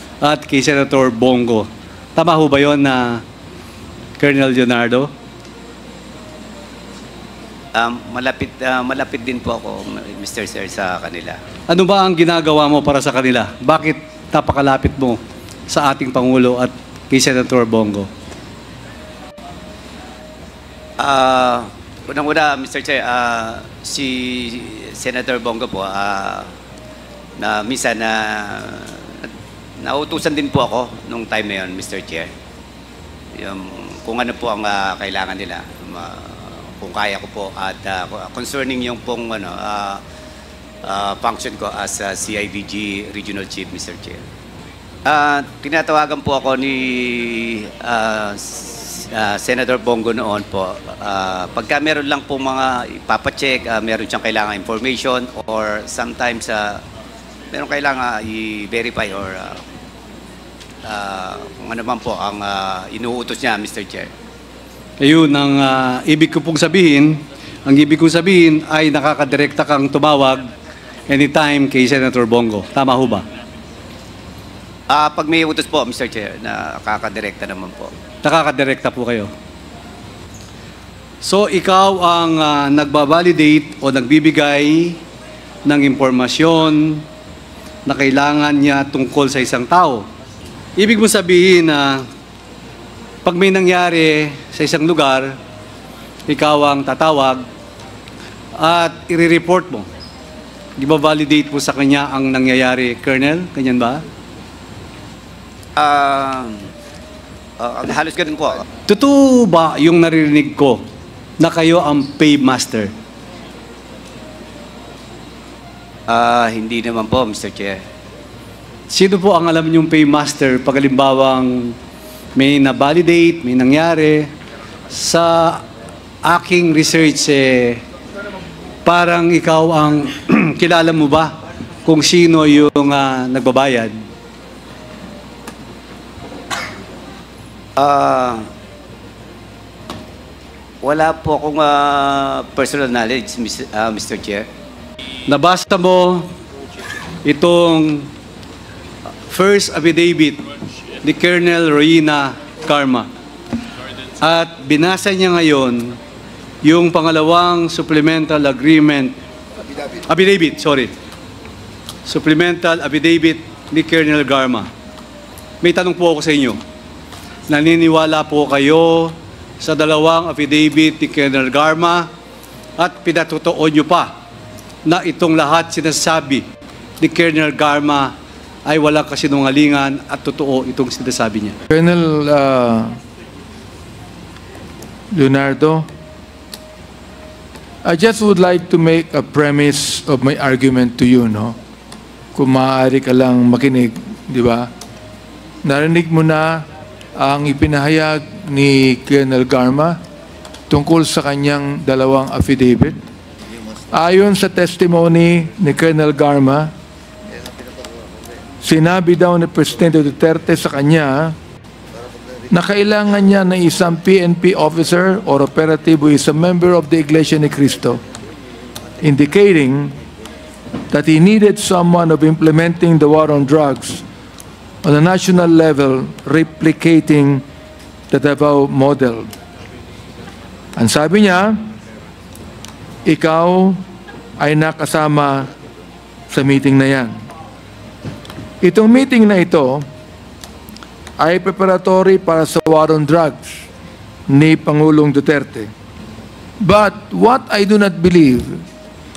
at kay Senator Bongo. Tama ho ba yun na Colonel Leonardo? Um, malapit uh, malapit din po ako, Mr. Sir, sa kanila. Ano ba ang ginagawa mo para sa kanila? Bakit napakalapit mo sa ating Pangulo at kay Senator Bongo? Ah, unang-una, Mr. Chair, ah, si Senator Bongo po, ah, na minsan na nautusan din po ako nung time na yun, Mr. Chair. Yung, kung ano po ang ah, kailangan nila, ma- kung kaya ko po at ah, concerning yung pong ano, ah, ah, function ko as ah, CIDG Regional Chief, Mr. Chair. Ah, tinatawagan po ako ni s- ah, Senator Bongo noon po. Ah, pagka meron lang po mga ipapacheck, ah, meron siyang kailangan information or sometimes ah, meron kailangan i-verify or ah, ah, kung ano man po ang ah, inuutos niya, Mr. Chair. Ayun, ang ah, ibig ko pong sabihin, ang ibig kong sabihin ay nakakadirekta kang tumawag anytime kay Senator Bongo. Tama ho ba? Ah, pag may utos po, Mr. Chair, na kakadirekta naman po. Nakakadirekta po kayo. So, ikaw ang ah, nagbabalidate o nagbibigay ng impormasyon na kailangan niya tungkol sa isang tao. Ibig mo sabihin na pag may nangyari sa isang lugar, ikaw ang tatawag at i-report mo. Di ba validate mo sa kanya ang nangyayari, Colonel? Ganyan ba? Ah, ah, halos ganun po. Totoo ba yung naririnig ko na kayo ang paymaster? Ah, hindi naman po, Mr. Chair. Sino po ang alam niyong paymaster pag halimbawang may na-validate, may nangyari? Sa aking research, eh, parang ikaw ang kilala mo ba kung sino yung ah, nagbabayad? Ah, wala po akong ah, personal knowledge, Mr. ah, Mr. Chair. Nabasa mo itong first affidavit ni Colonel Roina Karma. At binasa niya ngayon yung pangalawang supplemental agreement, affidavit, sorry. Supplemental affidavit ni Colonel Garma. May tanong po ako sa inyo. Naniniwala po kayo sa dalawang affidavit ni Colonel Garma at pinatotoo nyo pa na itong lahat sinasabi ni Colonel Garma ay walang kasinungalingan at totoo itong sinasabi niya. Colonel uh, Leonardo, I just would like to make a premise of my argument to you, no? Kung maaari ka lang makinig, di ba? Narinig mo na ang ipinahayag ni Colonel Garma tungkol sa kanyang dalawang affidavit. Ayon sa testimony ni Colonel Garma, sinabi daw ni Presidente Duterte sa kanya na kailangan niya ng isang PNP officer or operative who is a member of the Iglesia ni Cristo, indicating that he needed someone of implementing the war on drugs on a national level, replicating the Davao model. Ang sabi niya, ikaw ay nakasama sa meeting na yan. Itong meeting na ito ay preparatory para sa war on drugs ni Pangulong Duterte. But what I do not believe